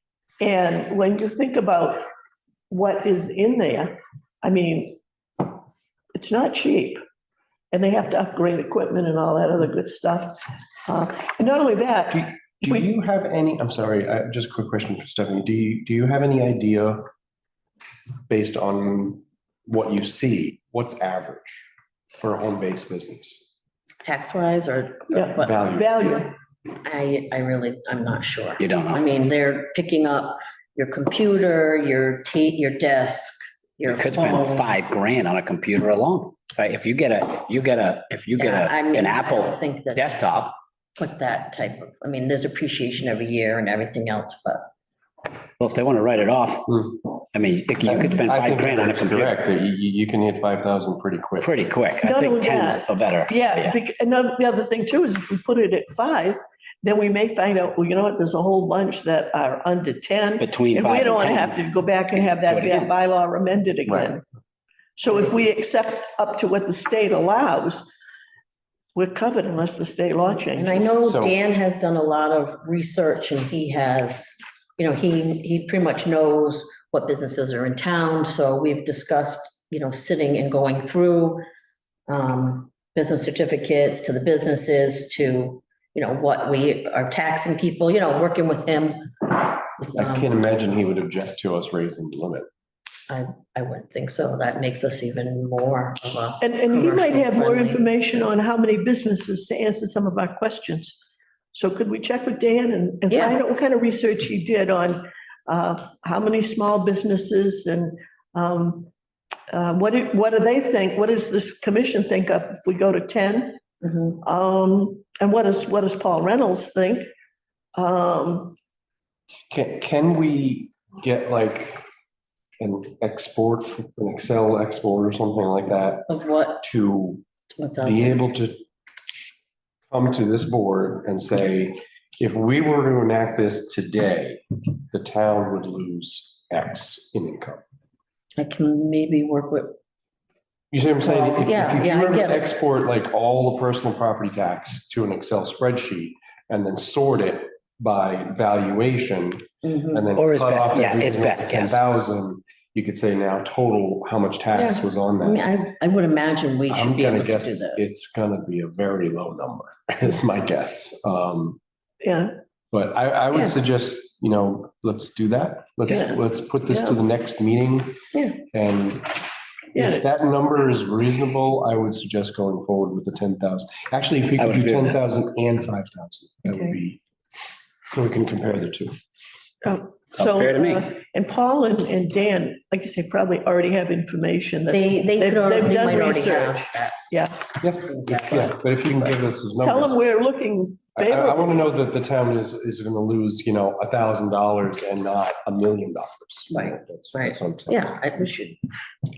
And when you think about what is in there, I mean, it's not cheap. And they have to upgrade equipment and all that other good stuff. Uh, And not only that, Do We- you have any, I'm sorry, I- just a quick question for Stephanie. Do you, do you have any idea based on what you see, what's average for a home-based business? tax wise or? Yeah. what? Value. value, I, I really, I'm not sure. You don't know. I mean, they're picking up your computer, your ta, your desk, your You could Oh. spend phone. five grand on a computer alone, right? If you get a, you get a, if you get Yeah, a, I mean, an I don't Apple Think that, desktop, put that type of, I mean, there's appreciation every year and everything else, but well, if they want to write it off, Hmm. I mean, you could you could spend I five think grand on a Eric's computer Correct, that you, you you can hit five thousand pretty quick. pretty quick. Not I only think tens that, are better. yeah. bec- And the the other thing too is if we put it at five, then we may find out, well, you know what, there's a whole bunch that are under 10. Between And we five don't and want to ten. have to go back and have that Do it again. bylaw amended again. Right. So if we accept up to what the state allows, we're covered unless the state law changes. And I know So- Dan has done a lot of research and he has, you know, he, he pretty much knows what businesses are in town. So we've discussed, you know, sitting and going through um, business certificates to the businesses to, you know, what we are taxing people, you know, working with him. with, I um, can't imagine he would object to us raising the limit. I wouldn't think so. That makes us even more of a, And, and you might have more Commercial-friendly. information on how many businesses to answer some of our questions. So could we check with Dan and, and Yeah. find out what kind of research he did on, uh, how many small businesses and, um, uh, what, do- what do they think? What does this commission think of if we go to ten? Mm-hmm. Mhm. Um, and what does, what does Paul Reynolds think? Um, Can, can we get like an export, an Excel export or something like that of what, to what's up. be able to come to this board and say, if we were to enact this today, the town would lose X in income. I can maybe work with, You see what I'm saying? If- if- Yeah, If you yeah, I were get to it. export like all the personal property tax to an Excel spreadsheet and then sort it by valuation Mhm. and then Or is cut best- off yeah, is everything best, ten yes. thousand, you could say now total, how much tax Yeah. was on I mean, that? I, I would imagine we should I'm be able gonna to do guess that. it's gonna be a very low number, is my guess. Um, yeah, But I, I Yeah. would suggest, you know, let's do that. Yeah. Let's, let's put this to the next meeting. Yeah. And yeah, if that number is reasonable, I would suggest going forward with the ten thousand. Actually, if we I could would do agree ten with that. thousand and five thousand, that Okay. would be, so we can compare the two. uh, so. fair to me. uh, And Paul and, and Dan, like you say, probably already have information that, They, they They've- could already, they've they done might already research. have that. yeah, Yeah, yeah, but if you can give us those tell them numbers. we're looking I, I favorable. want to know that the town is, is going to lose, you know, a thousand dollars and not a million dollars. Right, That's- right. that's what I'm saying. Yeah, I, we should,